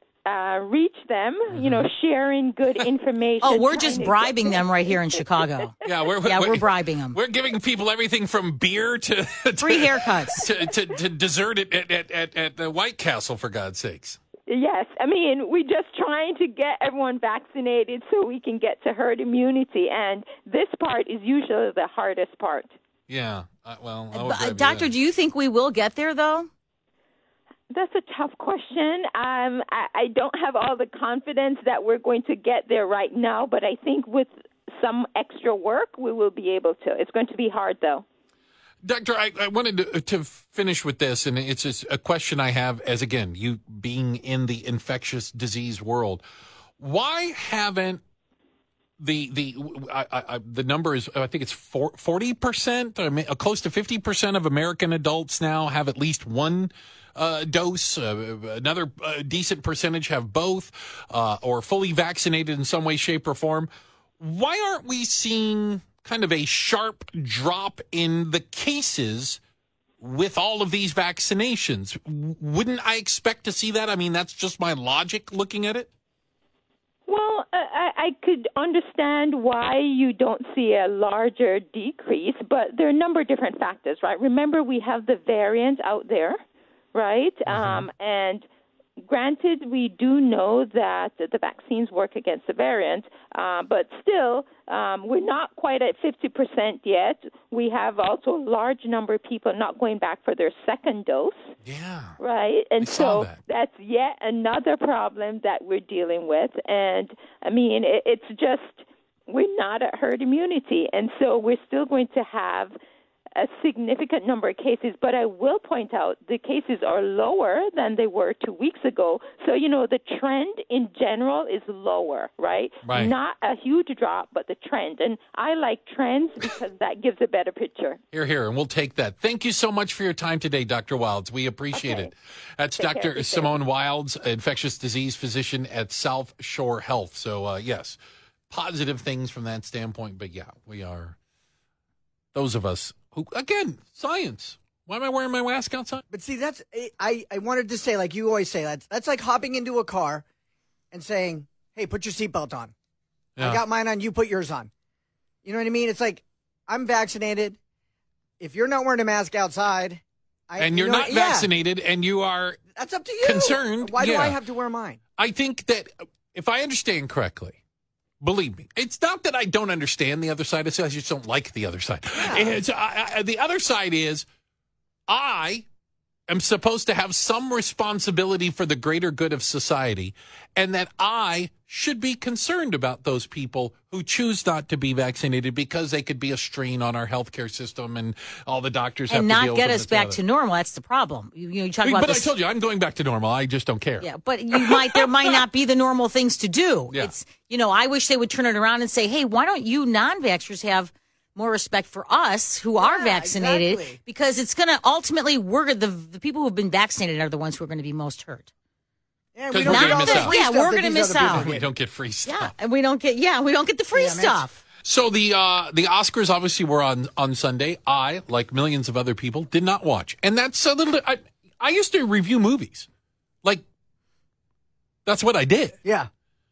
uh, reach them, you know, sharing good information. Mm-hmm. Oh, we're trying to just get bribing them right here in Chicago. Yeah, we're, Yeah, we're bribing 'em. We're giving people everything from beer to, to Free haircuts. to, to, to dessert at, at, at, at, at the White Castle, for God's sakes. Yes, I mean, we're just trying to get everyone vaccinated so we can get to herd immunity. And this part is usually the hardest part. Yeah. Uh, well, I would But, uh, bribing doctor, them. do you think we will get there though? That's a tough question. Um, I, I don't have all the confidence that we're going to get there right now, but I think with some extra work, we will be able to. It's going to be hard, though. Doctor, I, I wanted to, uh, to finish with this, and it's just a question I have as again, you being in the infectious disease world. Why haven't the the I, I, I- the number is I think it's forty percent or ma- close to fifty percent of American adults now have at least one uh, dose. Uh, another uh, decent percentage have both, uh, or fully vaccinated in some way, shape, or form. Why aren't we seeing kind of a sharp drop in the cases? With all of these vaccinations, W- wouldn't I expect to see that? I mean, that's just my logic looking at it. Well, I, I I could understand why you don't see a larger decrease, but there are a number of different factors, right? Remember, we have the variant out there, right? Um, and granted, we do know that the vaccines work against the variant, uh, but still, um, we're not quite at 50% yet. We have also a large number of people not going back for their second dose. Yeah. Right. And I saw so that. that's yet another problem that we're dealing with. And I mean, it, it's just we're not at herd immunity. And so we're still going to have a significant number of cases. But I will point out the cases are lower than they were two weeks ago. So, you know, the trend in general is lower, right? Right. Not a huge drop, but the trend. And I like trends because that gives a better picture. Here, here, and we'll take that. Thank you so much for your time today, Dr. Wilds. We appreciate Okay. it. That's Take care, Dr. be safe. Simone Wilds, infectious disease physician at South Shore Health. So, uh, yes, positive things from that standpoint. But yeah, we are those of us who, again, science. Why am I wearing my mask outside? But see, that's eh, I, I wanted to say, like you always say, that's that's like hopping into a car and saying, "Hey, put your seatbelt on." Yeah. I got mine on. You put yours on. You know what I mean? It's like I'm vaccinated. If you're not wearing a mask outside, I, and you you're know, not yeah, vaccinated, and you are That's up to you. concerned, Why do yeah. I have to wear mine? I think that if I understand correctly, believe me, it's not that I don't understand the other side. It's I just don't like the other side. It's- I- I- the other side is I am supposed to have some responsibility for the greater good of society and that I should be concerned about those people who choose not to be vaccinated because they could be a strain on our healthcare system and all the doctors have And to not deal get with us it together. back to normal. That's the problem. You, you, know, you talk about But I this- told you, I'm going back to normal. I just don't care. Yeah, but you might there might not be the normal things to do. Yeah. It's you know, I wish they would turn it around and say, "Hey, why don't you non-vaxxers have more respect for us who are vaccinated exactly. because it's going to ultimately we're the the people who've been vaccinated are the ones who are going to be most hurt." Yeah, 'Cause we don't we're get gonna all miss the out. free Yeah, stuff we're that gonna these miss other out. people We get. don't get free stuff. Yeah, and we don't get yeah, we don't get the free Damn it. stuff. So the uh, the Oscars obviously were on on Sunday. I, like millions of other people, did not watch, and that's a little. I I used to review movies, like that's what I did. Yeah,